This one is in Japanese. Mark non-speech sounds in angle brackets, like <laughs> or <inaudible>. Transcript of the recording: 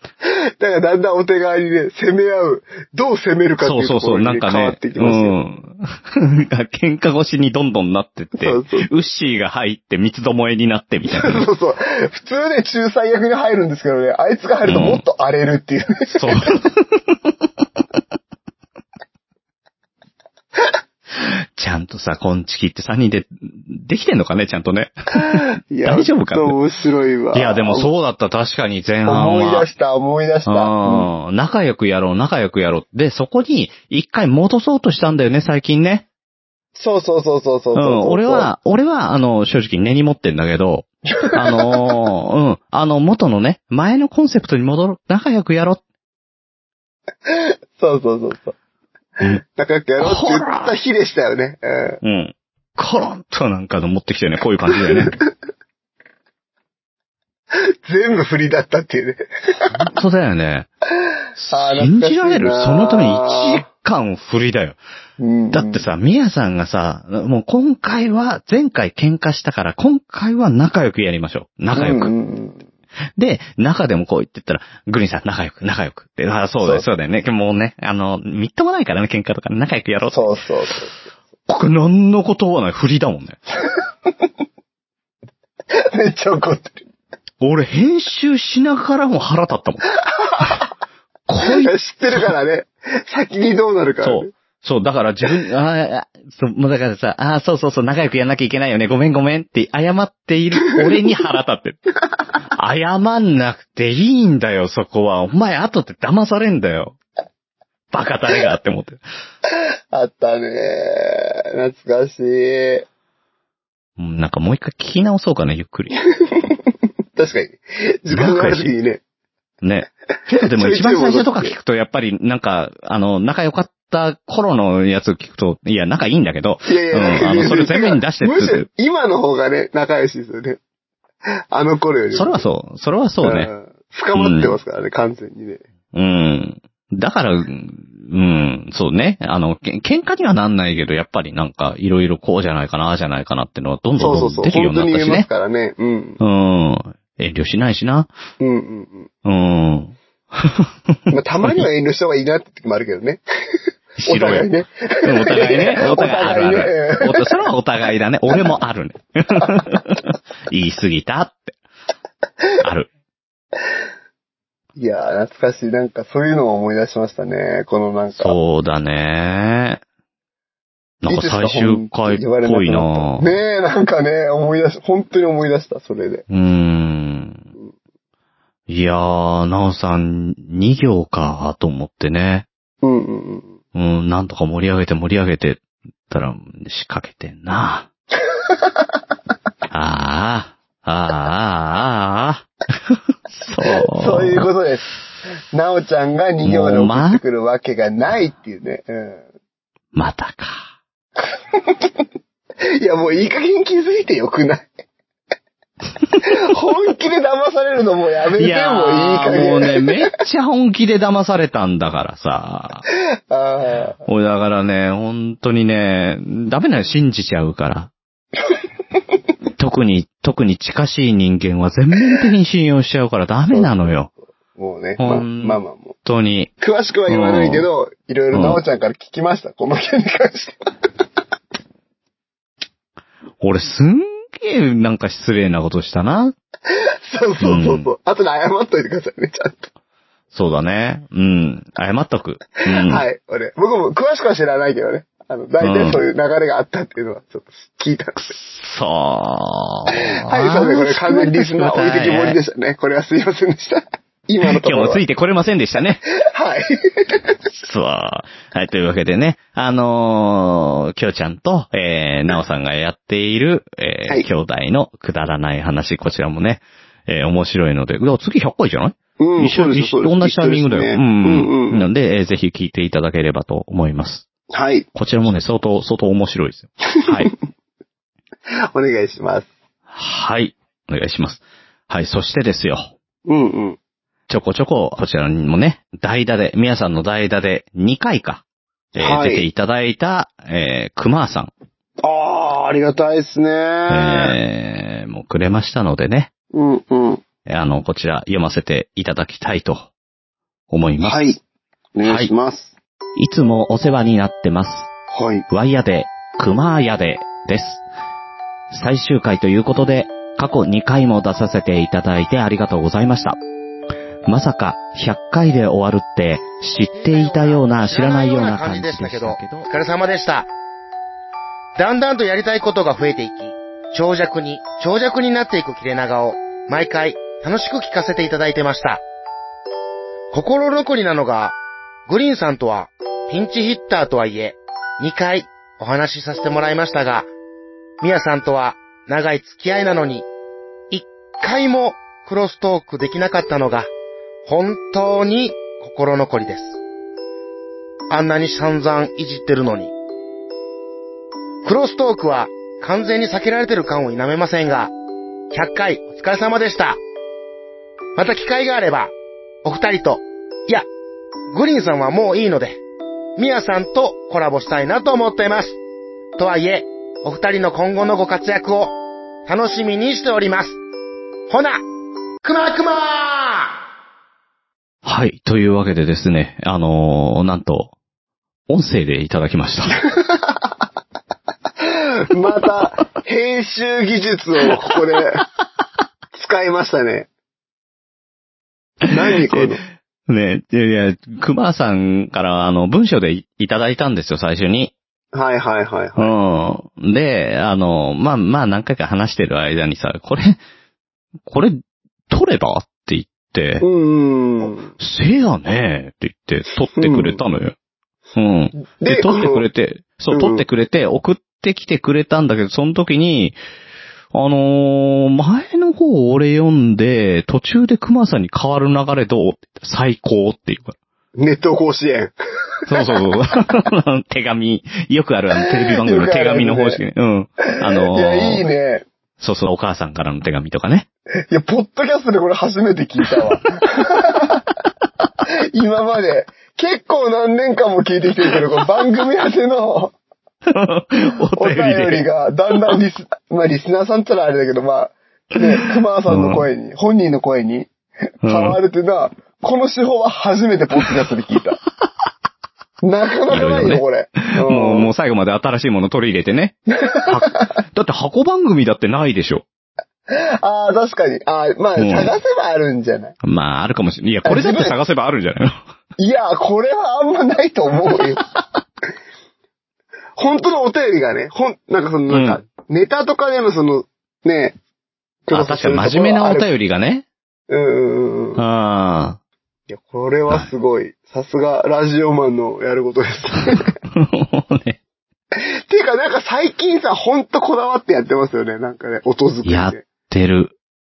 だからだんだんお手側にね、攻め合う。どう攻めるかってそういうそとうそころう、に、なねんか変わっね、てきますよ。うん。喧嘩越しにどんどんなってって、そうそうウッシーが入って三つどもえになってみたいな。そうそう。普通ね、仲裁役に入るんですけどね、あいつが入るともっと荒れるっていうね。そう。 <laughs> ちゃんとさ、コンチキって3人で、できてんのかね、ちゃんとね。いや大丈夫かなほんと面白いわ。いや、でもそうだった、確かに前半は。思い出した、思い出した。うんうん仲良くやろう、仲良くやろう。で、そこに一回戻そうとしたんだよね、最近ね。そうそうそうそうそううそう。ん、俺、は、俺は、あの、正直根に持ってんだけ <laughs> ど、あのーうん、あの、元のね、前のコンセプトに戻ろう、仲良くやろう。そうそうそうそううん。仲良くやろうって言った日でしたよね。うんうん。コロンとなんかの持ってきたよね、こういう感じだよ <laughs> ね。全部振りだったっていうね。本当だよね。あー信じられる懐かしいなーそのために1時間振りだよ。うんだって、さ、ミヤさんがさ、もう今回は、前回喧嘩したから、今回は仲良くやりましょう。仲良く。うんうんで、中でもこう言ってったら、グリーンさん仲良く、仲良くって。ああ、そうだよ、そうだよね。もうね、あの、みっともないからね、喧嘩とかね仲良くやろそううと。そうそう。これ何のことはない、振りだもんね。めっちゃ怒ってる。俺、編集しながらも腹立 <laughs> ったもん。こい知つってるか <laughs> らね。先にどうなるから、ね。そう。そう、だから自分、あーあ、そう、もうだからさ、ああ、そうそうそう、仲良くやんなきゃいけないよね、ごめんごめんって謝っている俺に腹立ってる。謝んなくていいんだよ、そこは。お前、後で騙されんだよ。バカタレがって思って。あったね。懐かしい。うんなんかもう一回聞き直そうかな、ゆっくり。確かに。時間がある時にね。ね。けどでも一番最初 <laughs> とか聞くと、やっぱりなんか、あの、仲良かった頃のやつ聞くと、いや、仲いいんだけど、いやいや、なんかうんあのそれ全面に出してってむしろ今の方がね、仲良しですよね。あの頃よりも。それはそう、それはそうね。ん。深まってますからね、完全にね。うん。だから、うん、そうね。あの、け喧嘩にはなんないけど、やっぱりなんか、いろいろこうじゃないかな、ああじゃないかなってのは、どんそどうんどそうどんんそ出う。てるよう本に当なっにた言えしますね。からね。うん。うん。遠慮しないしな。うんうんうん。うん。まあ、たまには遠慮した方がいいなって時もあるけ <laughs> どね。しろお互よ。いね。お互い <laughs> ね。お互いあるあるお互いね。お互いそれはお互いだね。俺もあるね。 <laughs> 言い過ぎたって。ある。いやー、懐かしい。なんか、そういうのを思い出しましたね。このなんか。 <laughs> そうだね。なんか最終回っぽいなねえ、なんかね、思い出し、本当に思い出した、それで。うーん。いやー、なおさん、2行か、と思ってね。うんうんうん。うん、なんとか盛り上げて盛り上げて、たら、仕掛けてん <laughs> な。ああ、ああ、ああ。そう。 <laughs> そういうことです。なおちゃんが2行で送ってくるわけがないっていうね。うまたか。ん。いや、もういい加減気づいてよくない <laughs> 本気で騙されるのもうやめて、もういい加ー減。もうね、めっちゃ本気で騙されたんだからさ。あ俺だからね、本当にね、ダメなの信じちゃう <laughs> から。特に、特に近しい人間は全面的に信用しちゃうからダメなのよ。ーもうね、まほあんまあまあもう。本当に。詳しくは言わないけど、いろいろなおちゃんから聞きました。この件に関しては。俺すんげえなんか失礼なことしたな。そうそうそうそう。後で謝っといてくださいね、ちゃんと。そうだね。うん。謝っとく。うん。はい、俺。僕も詳しくは知らないけどね。あの、大体そういう流れがあったっていうのは、ちょっと聞いたんで。そう。ははい、そうですね。これ完全にリスナー置いてきぼりでしたね。これはすいませんでした。今のとこ <laughs> 今ろ日もは。ついてこれませんでしたね。はい。そう。はい、というわけでね、あのー、きょうちゃんと、えー、なおさんがやっている、えーはい兄弟のくだらない話、こちらもね、えー、面白いので、うわ、次100回じゃないうん、一緒、一緒、同じタイミングだよ。ううんん、うん。なんで、えーぜひ聞いていただければと思います。はい。こちらもね、相当、相当面白い <laughs> ですよ。はい。お願いします。はい。お願いします。はい、そしてですよ。うんうん。ちょこちょこ、こちらにもね、代打で、皆さんの代打で2回か、えーはい出ていただいた、えー、熊さん、ああ、ありがたいですね。えー、もうくれましたのでね、うんうん。えーあの、こちら読ませていただきたいと思います。。はいい。お願いします。つもお世話になってます。はい。ワイヤで、熊ヤで、です。最終回ということで、過去2回も出させていただいてありがとうございました。まさか100回で終わるって知っていたような知らないような感じでしたけど、お疲れ様でした。だんだんとやりたいことが増えていき、長尺に、長尺になっていく切れ長を、毎回楽しく聞かせていただいてました。心残りなのが、グリーンさんとは、ピンチヒッターとはいえ、2回お話しさせてもらいましたが、ミヤさんとは長い付き合いなのに、1回もクロストークできなかったのが、本当に心残りです。あんなに散々いじってるのに。クロストークは完全に避けられてる感を否めませんが、100回お疲れ様でした。また機会があれば、お二人と、いや、グリーンさんはもういいので、ミヤさんとコラボしたいなと思っています。とはいえ、お二人の今後のご活躍を楽しみにしております。ほな、くまくまはい。というわけでですね、あのーなんと、音声でいただきました。 <laughs> また、編集技術をここで使いましたね。何この。ね、いやいや、熊さんからあの、文章でいいただいたんですよ、最初に。はいはいはい。うん。で、あの、まあ、まあ、何回か話してる間にさ、これ、これ、取ればって言ってう、ん。せやねって言って、取ってくれたのよ。うん。で、撮ってくれて、そうう、ん撮ってくれて、送ってきてくれたんだけど、その時に、あのー前の方を俺読んで、途中で熊さんに変わる流れどう最高っていうか。ネット甲子園。そうそう <laughs> そう。手紙、よくあるあの、テレビ番組の手紙の方式ね。うん。あのいーや、いいね。そうそう、お母さんからの手紙とかね。いや、ポッドキャストでこれ初めて聞いた <laughs> わ。今まで、結構何年間も聞いてきてるけど、この番組宛てのお <laughs> お便便りりで。が、だんだんリ <laughs> ス、まあリスナーさんったらあれだけど、まあ、ね、熊さんの声に、本人の声にうん変わるっていうのは、この手法は初めてポッドキャスト <laughs> で聞いた。なかなかないいろいろよ、ねこれ。うんもう、もう最後まで新しいもの取り入れて <laughs> ね。はだって箱番組だってないでしょ。ああ、確かに。ああ、まあ、うん探せばあるんじゃないまあ、あるかもしれない。いや、これだって探せばあるんじゃないのいや、これはあんまないと思う <laughs> よ。本当のお便りがね、ほん、なんかその、なんか、ネタとかでのその、ね、あ確かに真面目なお便りがね。うんうんうん。いあや、これはすごい。さすが、ラジオマンのやるこ <laughs> とです。あ。もうねていうか、なんか最近さ、ほんとこだわってやってますよね。なんかね、音作りやっで。てる。